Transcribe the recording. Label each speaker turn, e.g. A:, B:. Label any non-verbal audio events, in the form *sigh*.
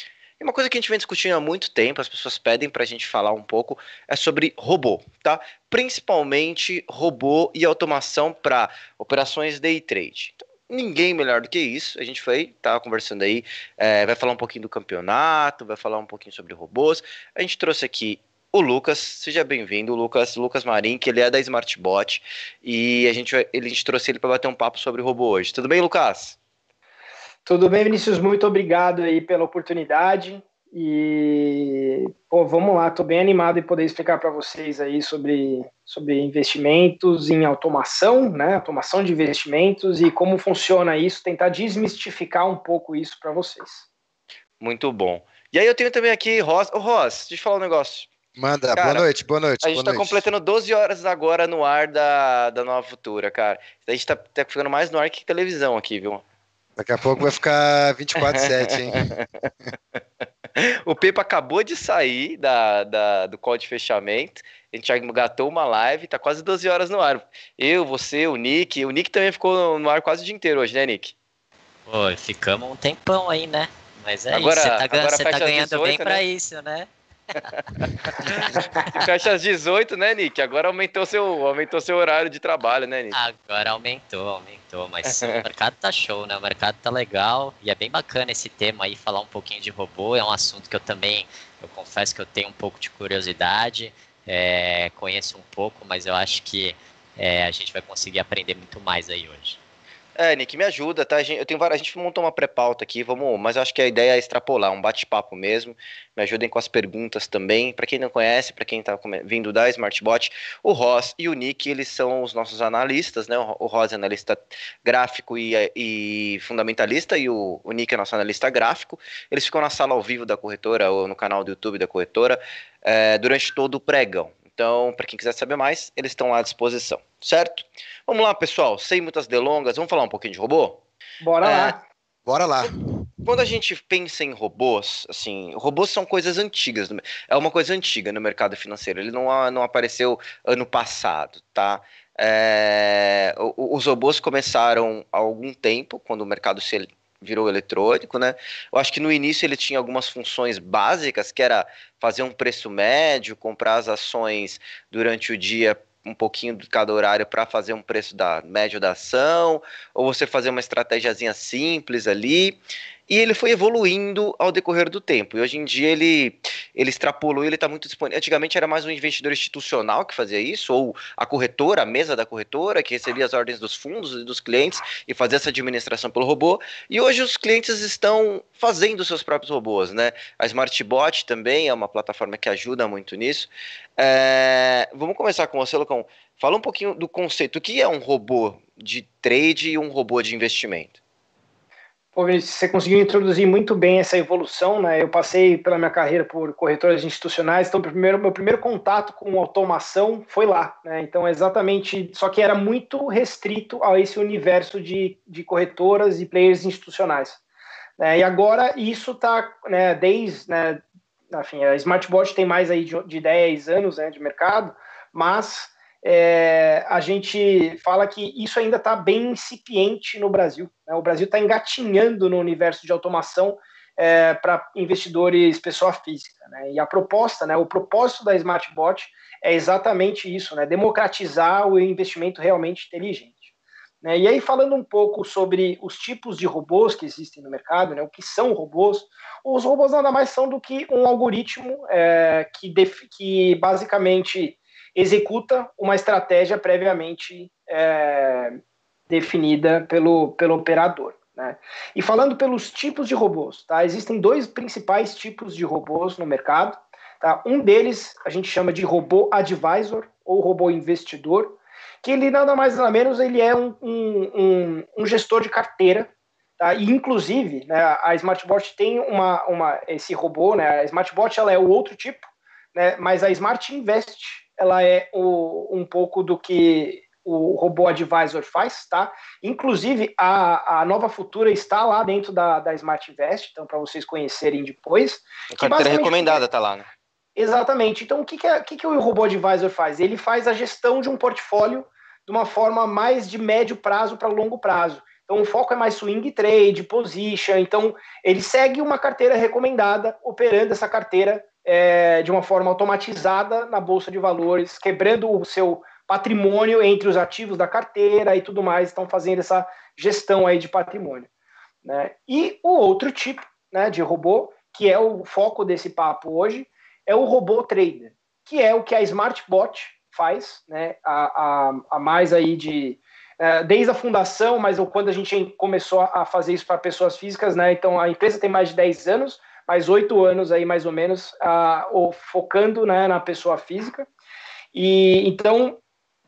A: E uma coisa que a gente vem discutindo há muito tempo, as pessoas pedem para a gente falar um pouco, é sobre robô, tá? Principalmente robô e automação para operações day trade. Então, ninguém melhor do que isso. A gente foi, tá conversando aí, é, vai falar um pouquinho do campeonato, vai falar um pouquinho sobre robôs. A gente trouxe aqui o Lucas, seja bem-vindo, Lucas, Lucas Marim, que ele é da Smartbot e a gente, ele, a gente trouxe ele para bater um papo sobre robô hoje. Tudo bem, Lucas?
B: Tudo bem, Vinícius? Muito obrigado aí pela oportunidade. E, pô, vamos lá, estou bem animado em poder explicar para vocês aí sobre, sobre investimentos em automação, né? Automação de investimentos e como funciona isso, tentar desmistificar um pouco isso para vocês.
A: Muito bom. E aí eu tenho também aqui Ross. Ô, Ross, deixa eu falar um negócio.
C: Manda, cara, boa noite, boa noite.
A: A gente
C: está
A: completando 12 horas agora no ar da, da Nova Futura, cara. A gente está tá ficando mais no ar que televisão aqui, viu?
C: Daqui a pouco vai ficar 24-7, hein? *laughs*
A: o Pepa acabou de sair da, da, do call de fechamento. A gente já engatou uma live, tá quase 12 horas no ar. Eu, você, o Nick. O Nick também ficou no ar quase o dia inteiro hoje, né, Nick?
D: Pô, ficamos um tempão aí, né? Mas é agora, isso, você tá, você tá ganhando 18, bem né? pra isso, né?
A: Fecha às 18, né, Nick? Agora aumentou seu, aumentou seu horário de trabalho, né, Nick?
D: Agora aumentou, aumentou, mas *laughs* o mercado tá show, né? O mercado tá legal e é bem bacana esse tema aí, falar um pouquinho de robô. É um assunto que eu também, eu confesso que eu tenho um pouco de curiosidade, é, conheço um pouco, mas eu acho que é, a gente vai conseguir aprender muito mais aí hoje.
A: É, Nick, me ajuda, tá? Eu tenho várias, a gente montou uma pré-pauta aqui, vamos, mas acho que a ideia é extrapolar, um bate-papo mesmo. Me ajudem com as perguntas também. Para quem não conhece, para quem está vindo da Smartbot, o Ross e o Nick, eles são os nossos analistas, né? O Ross é analista gráfico e, e fundamentalista, e o, o Nick é nosso analista gráfico. Eles ficam na sala ao vivo da corretora ou no canal do YouTube da corretora é, durante todo o pregão. Então, para quem quiser saber mais, eles estão lá à disposição, certo? Vamos lá, pessoal, sem muitas delongas, vamos falar um pouquinho de robô?
B: Bora é, lá.
C: Bora lá.
A: Quando a gente pensa em robôs, assim, robôs são coisas antigas, é uma coisa antiga no mercado financeiro, ele não, não apareceu ano passado, tá? É, os robôs começaram há algum tempo, quando o mercado se virou eletrônico, né? Eu acho que no início ele tinha algumas funções básicas, que era fazer um preço médio, comprar as ações durante o dia um pouquinho de cada horário para fazer um preço da médio da ação, ou você fazer uma estratégiazinha simples ali. E ele foi evoluindo ao decorrer do tempo. E hoje em dia ele, ele extrapolou, ele está muito disponível. Antigamente era mais um investidor institucional que fazia isso, ou a corretora, a mesa da corretora, que recebia as ordens dos fundos e dos clientes e fazia essa administração pelo robô. E hoje os clientes estão fazendo seus próprios robôs, né? A SmartBot também é uma plataforma que ajuda muito nisso. É... Vamos começar com você, Lucão. Fala um pouquinho do conceito. O que é um robô de trade e um robô de investimento?
B: Você conseguiu introduzir muito bem essa evolução, né? Eu passei pela minha carreira por corretoras institucionais, então primeiro, meu primeiro contato com automação foi lá, né? Então exatamente, só que era muito restrito a esse universo de, de corretoras e players institucionais. Né? E agora isso está, né, desde, né, enfim, a Smartbot tem mais aí de, de 10 anos né, de mercado, mas é, a gente fala que isso ainda está bem incipiente no Brasil. Né? O Brasil está engatinhando no universo de automação é, para investidores pessoa física. Né? E a proposta, né, o propósito da SmartBot é exatamente isso, né? democratizar o investimento realmente inteligente. Né? E aí, falando um pouco sobre os tipos de robôs que existem no mercado, né? o que são robôs, os robôs nada mais são do que um algoritmo é, que, que basicamente executa uma estratégia previamente é, definida pelo, pelo operador. Né? E falando pelos tipos de robôs, tá? existem dois principais tipos de robôs no mercado. Tá? Um deles a gente chama de robô advisor ou robô investidor, que ele nada mais nada menos ele é um, um, um gestor de carteira. Tá? E inclusive né, a SmartBot tem uma, uma, esse robô, né, a SmartBot ela é o outro tipo, né, mas a Smart Invest ela é o, um pouco do que o robô Advisor faz, tá? Inclusive, a, a nova Futura está lá dentro da, da Smart Invest, então para vocês conhecerem depois.
A: A carteira recomendada tá lá, né?
B: Exatamente. Então, o que, que, é, que, que o robô Advisor faz? Ele faz a gestão de um portfólio de uma forma mais de médio prazo para longo prazo. Então, o foco é mais swing trade, position. Então, ele segue uma carteira recomendada, operando essa carteira é, de uma forma automatizada na bolsa de valores, quebrando o seu patrimônio entre os ativos da carteira e tudo mais, estão fazendo essa gestão aí de patrimônio. Né? E o outro tipo né, de robô, que é o foco desse papo hoje, é o robô trader, que é o que a SmartBot faz, né, a, a, a mais aí de é, desde a fundação, mas quando a gente começou a fazer isso para pessoas físicas, né, então a empresa tem mais de 10 anos, mais oito anos aí mais ou menos, uh, focando né, na pessoa física. E então